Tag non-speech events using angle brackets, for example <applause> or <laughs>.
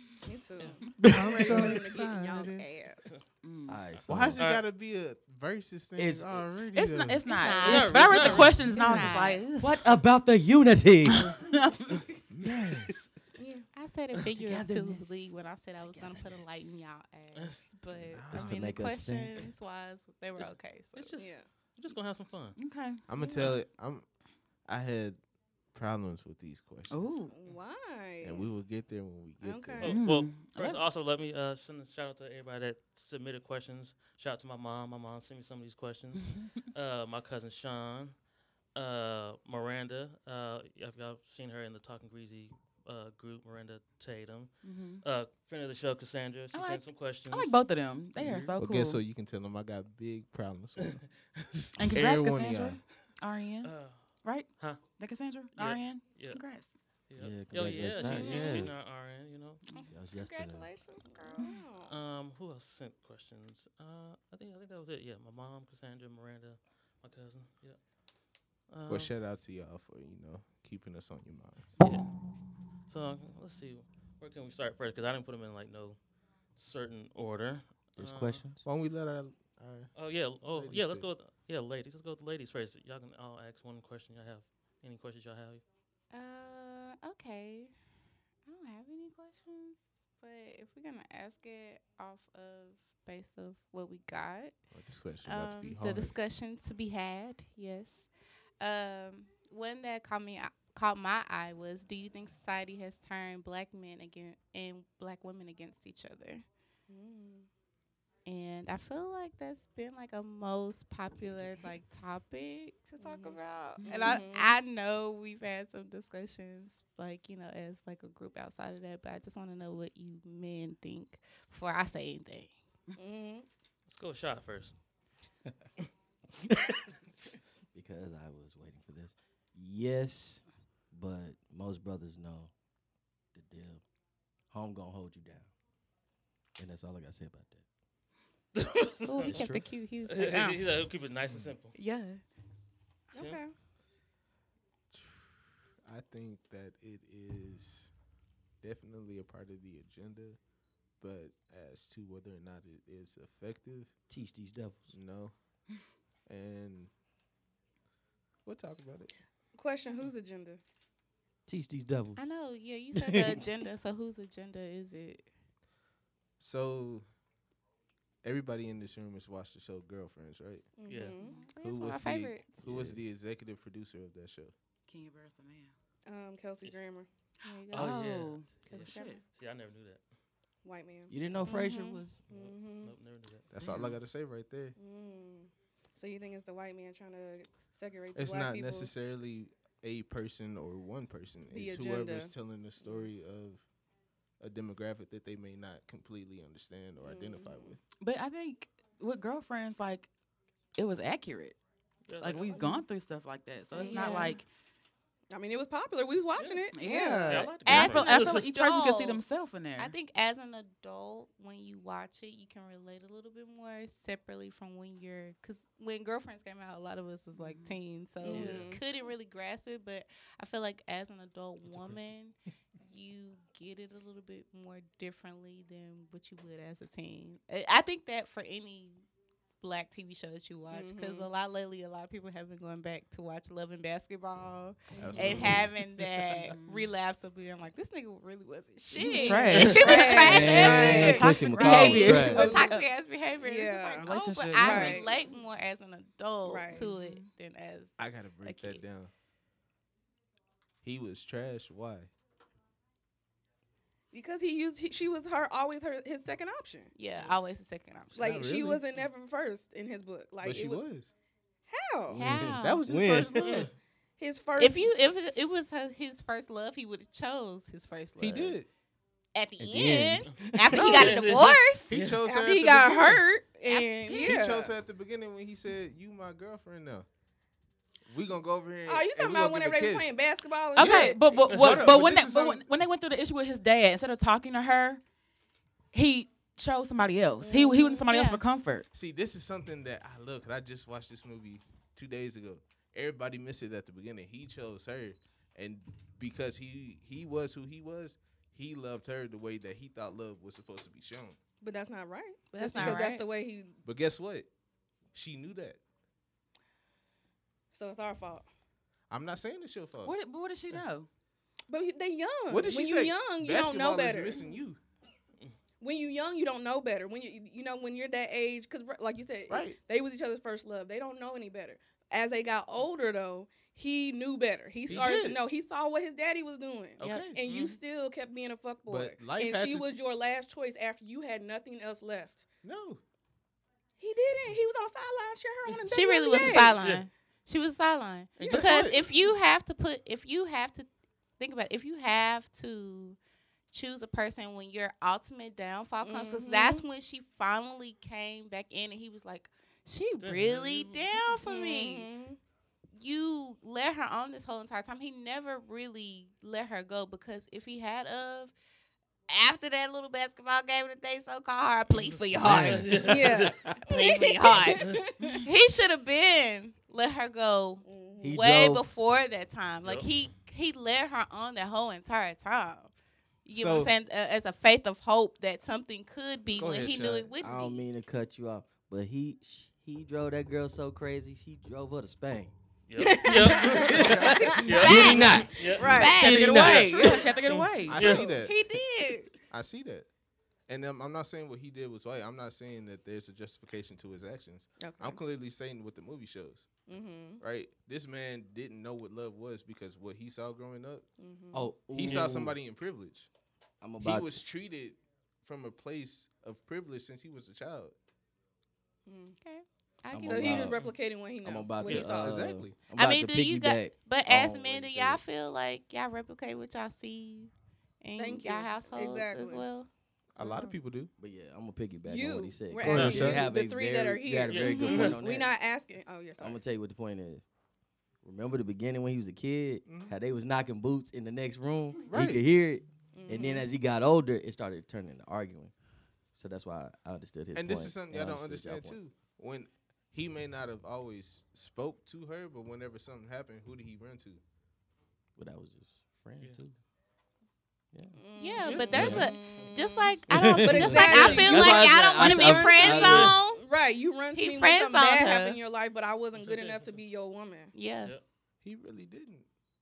Me too. <laughs> I'm so for them to get in y'all's excited. ass. Mm. All right. So Why has it gotta be a versus thing It's- already? It's though? not. It's not. not. It's- It's but I read the questions and I was just like, ugh. what about the unity? <laughs> yes. Yeah, I said it togetherness. figuratively when I said I was gonna put a light in y'all ass, but Just I mean the make think. questions wise they were It's- okay. So It's just Yeah. We're just gonna have some fun. okay. I'm gonna tell it. I'm. I had problems with these questions. Oh, Why? And we will get there when we get Okay. Oh, there. well, Mm. first, Let's- also let me uh, send a shout out to everybody that submitted questions. Shout out to my mom. My mom sent me some of these questions. <laughs> uh, my cousin Sean, uh, Miranda. Uh, if y'all seen her in the Talking Greasy uh, group, Miranda Tatum. Mhm. Uh, friend of the show, Cassandra. She I like- sent some questions. I like both of them. They are Mhm. so But cool. guess what? You can tell them I got big problems. With. <laughs> <laughs> And congrats, Every Cassandra. y'all. Ariane, Uh, right? Huh? That Cassandra? Yeah. Ariane? yeah. Congrats. Yep. Yeah, Yo, yeah, congratulations. she, Yeah. she, she's not RN, you know. That was yesterday. Congratulations, girl. Um, who else sent questions? Uh, I think I think that was it. Yeah, my mom, Cassandra, Miranda, my cousin. Yeah. Um, Well, shout out to y'all for you know keeping us on your minds. yeah. So let's see, where can we start first? Because I didn't put them in like no certain order. There's Uh, questions. Why don't we let our, our Oh yeah. Oh yeah. Let's first. go. With, yeah, ladies. Let's go with the ladies first. Y'all can. I'll ask one question. Y'all have any questions? Y'all have? Uh, okay. I don't have any questions, but if we're gonna ask it off of based of what we got, well, this question to be um, the discussion to be had, yes. Um, one that caught me caught my eye was: Do you think society has turned black men against and black women against each other? Mm. And I feel like that's been like a most popular <laughs> like topic to talk Mhm. about. And I Mhm. I know we've had some discussions like, you know, as like a group outside of that, but I just want to know what you men think before I say anything. Mm. Let's go with shot first. <laughs> <laughs> because I was waiting for this. Yes, but most brothers know the deal. Home gonna hold you down, and that's all I gotta say about that. <laughs> Oh, he kept true. the cue. He was <laughs> He like, "Ah." said he'll keep it nice and simple. yeah. Okay. I think that it is definitely a part of the agenda, but as to whether or not it is effective, Teach these devils. no. And we'll talk about it. Question: Whose agenda? Teach these devils. I know. Yeah, you said the <laughs> agenda. So whose agenda is it? So everybody in this room has watched the show Girlfriends, right? Yeah. Mhm. It's Who one was the favorites. who was the executive producer of that show? Kenya Barris, man. Um, Kelsey Yes. Grammer, There you go. Oh, yeah. Oh, Kelsey shit. Grammer. See, I never knew that. white man. You didn't know Frasier Mhm. was? Mm-hmm. Nope, never knew that. That's all I got to say right there. Mm. So you think it's the white man trying to separate the It's black not people? necessarily a person or one person. The it's whoever's agenda. telling the story of a demographic that they may not completely understand or identify Mhm. with. But I think with girlfriends, like it was accurate. Yeah, Like we've like it. gone through stuff like that, so it's not like I mean, it was popular. We was watching it. yeah. Yeah, I like the And I As feel. I an feel like each person can see themselves in there. I think as an adult, when you watch it, you can relate a little bit more separately from when you're, because when Girlfriends came out, a lot of us was like Mhm. teens, so Yeah. we couldn't really grasp it. But I feel like as an adult That's woman, you get it a little bit more differently than what you would as a teen. I I think that for any black TV show that you watch, because Mhm. a lot lately, a lot of people have been going back to watch Love and Basketball Absolutely. and having that <laughs> Mhm. relapse of being like, this nigga really wasn't shit. He was trash. she was trash. Yeah, and Quincy toxic McCall behavior. trash. Toxic ass behavior. Yeah. Yeah. It's just like, oh, but I right. relate more as an adult Right. to it than as I gotta break that kid. down. He was trash. Why? Because he used, he, she was her always her his second option. yeah, always the second option. Like Not she wasn't never first in his book. Like but she was, was. how How? <laughs> That was his When? first love. <laughs> his first. if you if it, it was his first love, he would have chose his first love. He did. at the At the end, end. after he <laughs> got a divorce. He chose her. after at he got beginning. hurt, and He yeah, He chose her at the beginning when he said, "You my girlfriend now. We gonna go over here." Oh, you talking about gonna whenever they a were playing basketball? And Okay, shit? but but, Hold but, but but when this they, but when, when they went through the issue with his dad, instead of talking to her, he chose somebody else. He he went to somebody else for mm-hmm. comfort. See, this is something that I look. I just watched this movie two days ago. Everybody missed it at the beginning. He chose her, and because he he was who he was, he loved her the way that he thought love was supposed to be shown. but that's not right. But That's that's not because that's the way he. But guess what? She knew that. So it's our fault. I'm not saying it's your fault. What but what did she know? But he- they young. What did she when say? you're young, you don't know Basketball better. Is missing you, When you're young, you don't know better. When you you know when you're that age, because like you said, right? they was each other's first love. They don't know any better. As they got older, though, he knew better. He He started to did. know. He saw what his daddy was doing. Okay. And you Mhm. still kept being a fuckboy. But life and had she to- was your last choice after you had nothing else left. No. He didn't. He was on sideline cheering her on. and She really was a WNBA. sideline. She was sidelined sideline. And guess Because if you have to put, if you have to think about, it, if you have to choose a person when your ultimate downfall comes, because Mhm. that's when she finally came back in, and he was like, "She really hell? down for me." Mhm. you let her on this whole entire time. He never really let her go because if he had of after that little basketball game that they so called hard, plead for your heart. <laughs> Yeah. <laughs> plead for your heart. <laughs> he should have been let her go He way drove- before that time. Like Yep. he he led her on that whole entire time. You know what I'm saying? Uh, as a faith of hope that something could be when ahead, he knew Shad. it wouldn't I don't be. mean to cut you off, but he he drove that girl so crazy. She drove her to Spain. Yep. Yep. <laughs> Facts. Yep. Did he not? Yep. Right. She had to Did get he not? away. Yeah, she had to get away. I Yeah. see that. He did. I see that. And um, I'm not saying what he did was right. I'm not saying that there's a justification to his actions. Okay. I'm clearly saying what the movie shows. Mm-hmm. Right? This man didn't know what love was because what he saw growing up, Mm-hmm. Oh, he saw somebody in privilege. I'm about He about. was treated from a place of privilege since he was a child. Okay. I I'm So it. he was replicating what he I'm about what to. he saw. Uh, Exactly. I'm I mean, to do you got- But as on men, do y'all feel like y'all replicate what y'all see in Thank y'all you. households as well? A lot of people do. But yeah, I'm gonna piggyback on You, what he said. we're 'cause asking you you, have the a three very, that are You had a here. very Yeah. good <laughs> point on We're not asking. Oh, yes. I'm gonna tell you what the point is. Remember the beginning when he was a kid? Mhm. How they was knocking boots in the next room. Right. He could hear it, and Mm-hmm. then as he got older, it started turning into arguing. So that's why I understood his and point. this is something y'all I don't understand too. When he may not have always spoke to her, but whenever something happened, who did he run to? But that was his friend Yeah. too. Yeah. Yeah, Yeah. but there's Yeah. a just mm-hmm. like I don't But just like I feel That's why I like y'all don't want to be I- friend I- zone. Right, you run to He me when friend something bad zoned her. happened in your life, but I wasn't good enough to be your woman. Yeah. Yep. He really didn't.